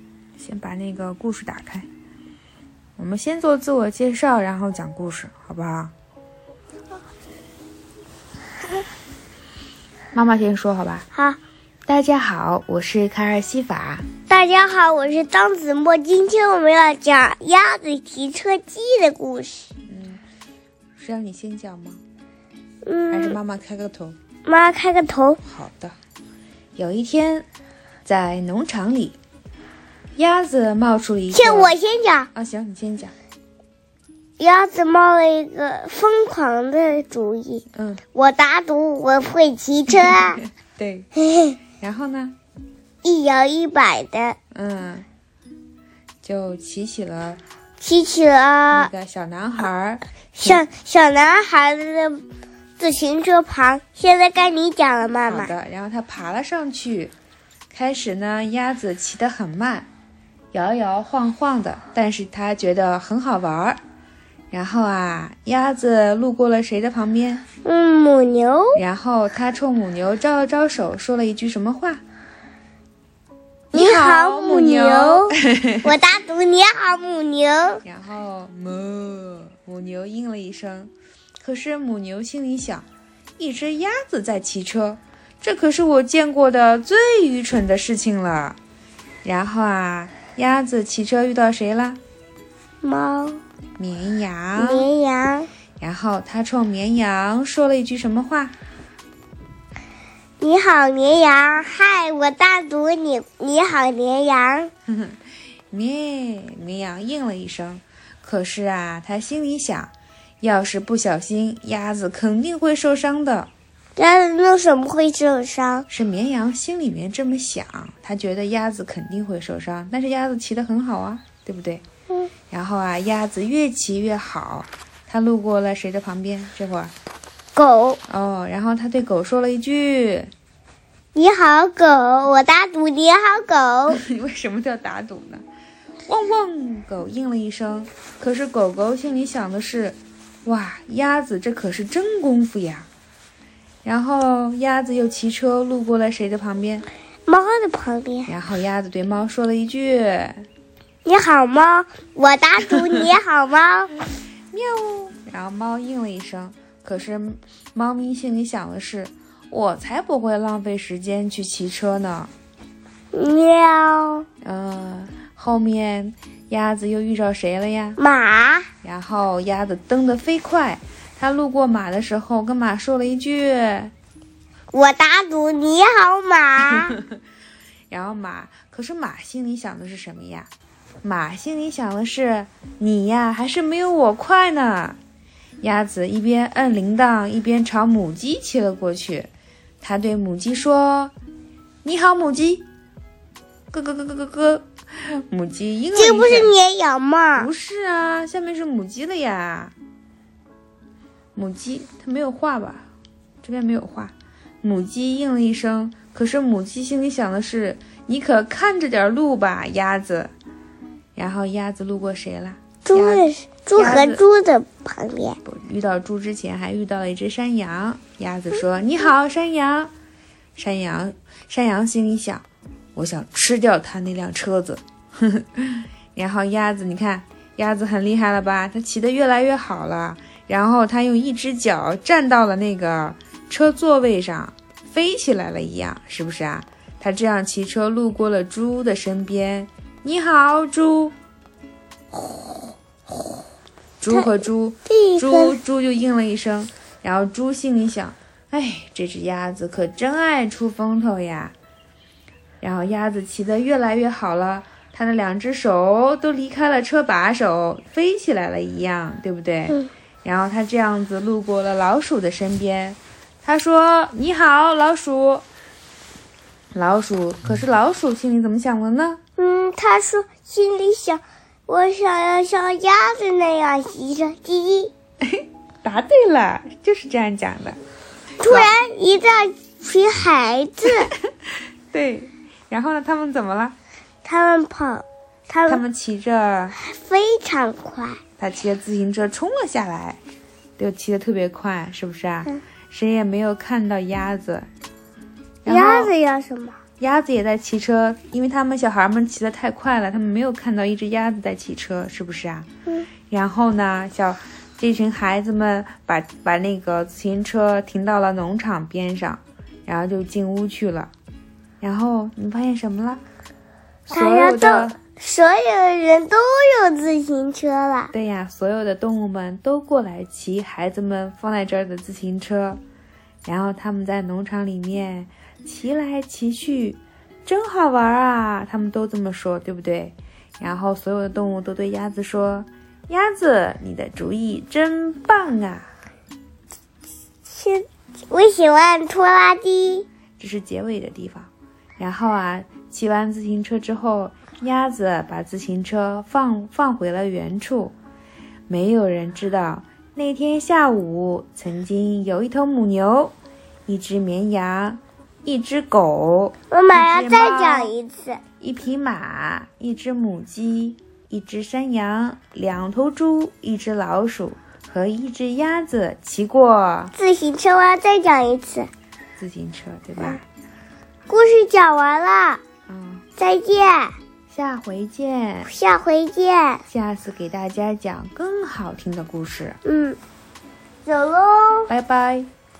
先把那个故事打开。我们先做自我介绍，然后讲故事，好不好？ 妈妈先说，好吧？好，大家好，我是卡尔西法。大家好，我是张子墨，今天我们要讲鸭子提车机的故事。是让你先讲吗？还是嗯，妈妈开个头？妈开个头。好的。有一天，在农场里，鸭子冒出了一个……先我先讲，啊，行，你先讲。鸭子冒了一个疯狂的主意，嗯，我打赌我会骑车， 对。然后呢？一摇一摆的嗯，就骑起了骑起了那个小男孩儿。小小男孩的自行车旁。现在该你讲了，妈好妈。的，然后他爬了上去。开始呢，鸭子骑得很慢，摇摇晃晃的，但是他觉得很好玩儿。然后啊，鸭子路过了谁的旁边？嗯，母牛然后他冲母牛招了招手，说了一句什么话？好，母牛。 我打赌你好，母牛。然后母母牛应了一声，可是母牛心里想，一只鸭子在骑车，这可是我见过的最愚蠢的事情了。然后啊，鸭子骑车遇到谁了？猫、绵羊。绵羊，然后它冲绵羊说了一句什么话？你好，绵羊。嗨，我打赌你你好，绵羊。咩！绵羊应了一声。可是啊，它心里想，要是不小心，鸭子肯定会受伤的。鸭子弄什么会受伤？是绵羊心里面这么想，他觉得鸭子肯定会受伤，但是鸭子骑得很好啊，对不对？嗯。然后啊，鸭子越骑越好，它路过了谁的旁边？这会儿狗，哦，然后它对狗说了一句 你好，狗。我打赌你好，：“狗。你为什么叫打赌呢？”汪汪，狗应了一声。可是狗狗心里想的是：“哇，鸭子这可是真功夫呀！”然后鸭子又骑车路过了谁的旁边？猫的旁边，然后鸭子对猫说了一句：“你好，猫。我打赌你好，猫。喵。然后猫应了一声，可是猫咪心里想的是：我才不会浪费时间去骑车呢。喵，嗯，后面鸭子又遇着谁了呀？马，然后鸭子蹬得飞快，它路过马的时候跟马说了一句，我打赌你好，马。然后马，可是马心里想的是什么呀？马心里想的是你呀，还是没有我快呢。鸭子一边摁铃铛，一边朝母鸡骑了过去。它对母鸡说：“你好，母鸡。”咯咯咯咯咯咯，母鸡应了一这声。不是绵羊吗不？是啊，下面是母鸡了呀。母鸡它没有画吧？这边没有画。母鸡应了一声，可是母鸡心里想的是：你可看着点路吧，鸭子。然后鸭子路过谁了？猪的猪鸭和子猪的旁边，不遇到猪之前还遇到了一只山羊。鸭子说：“你好，山羊。”山羊山羊心里想：“我想吃掉它那辆车子。” 呵呵。然后鸭子，你看鸭子很厉害了吧？它骑得越来越好了。然后它用一只脚站到了那个车座位上，飞起来了一样，是不是啊？它这样骑车路过了猪的身边。你好，猪。猪和猪这猪个猪就应了一声，然后猪心里想：“哎，这只鸭子可真爱出风头呀。”然后鸭子骑得越来越好了，它的两只手都离开了车把手，飞起来了一样，对不对？嗯然后它这样子路过了老鼠的身边，它说：“你好，老鼠。”老鼠可是老鼠心里怎么想的呢？ 嗯，他说心里想，我想要像鸭子那样骑着鸡。哎答对了，就是这样讲的。突然一大群孩子，对，然后呢？他们怎么了？他们跑，他他们们骑着非常快，他骑着自行车冲了下来，就骑得特别快，是不是啊？嗯谁也没有看到鸭子。然后鸭子要什么？鸭子也在骑车，因为他们小孩们骑得太快了，他们没有看到一只鸭子在骑车，是不是啊？嗯。然后呢，小这群孩子们把把那个自行车停到了农场边上，然后就进屋去了。然后你发现什么了？所大家有的都所有人都有自行车了，对呀，所有的动物们都过来骑孩子们放在这儿的自行车，然后他们在农场里面骑来骑去，真好玩啊！他们都这么说，对不对？然后所有的动物都对鸭子说：“鸭子，你的主意真棒啊现我喜欢拖拉机，！”这是结尾的地方。然后啊，骑完自行车之后，鸭子把自行车放放回了原处。没有人知道，那天下午曾经有一头母牛、一只绵羊、一只狗、我马上一只猫再讲一次。一匹马、一只母鸡、一只山羊、两头猪、一只老鼠和一只鸭子骑过自行车，我要再讲一次。自行车，对吧？故事讲完了，嗯，再见，下回见，下回见。下次给大家讲更好听的故事，嗯，走喽，拜拜。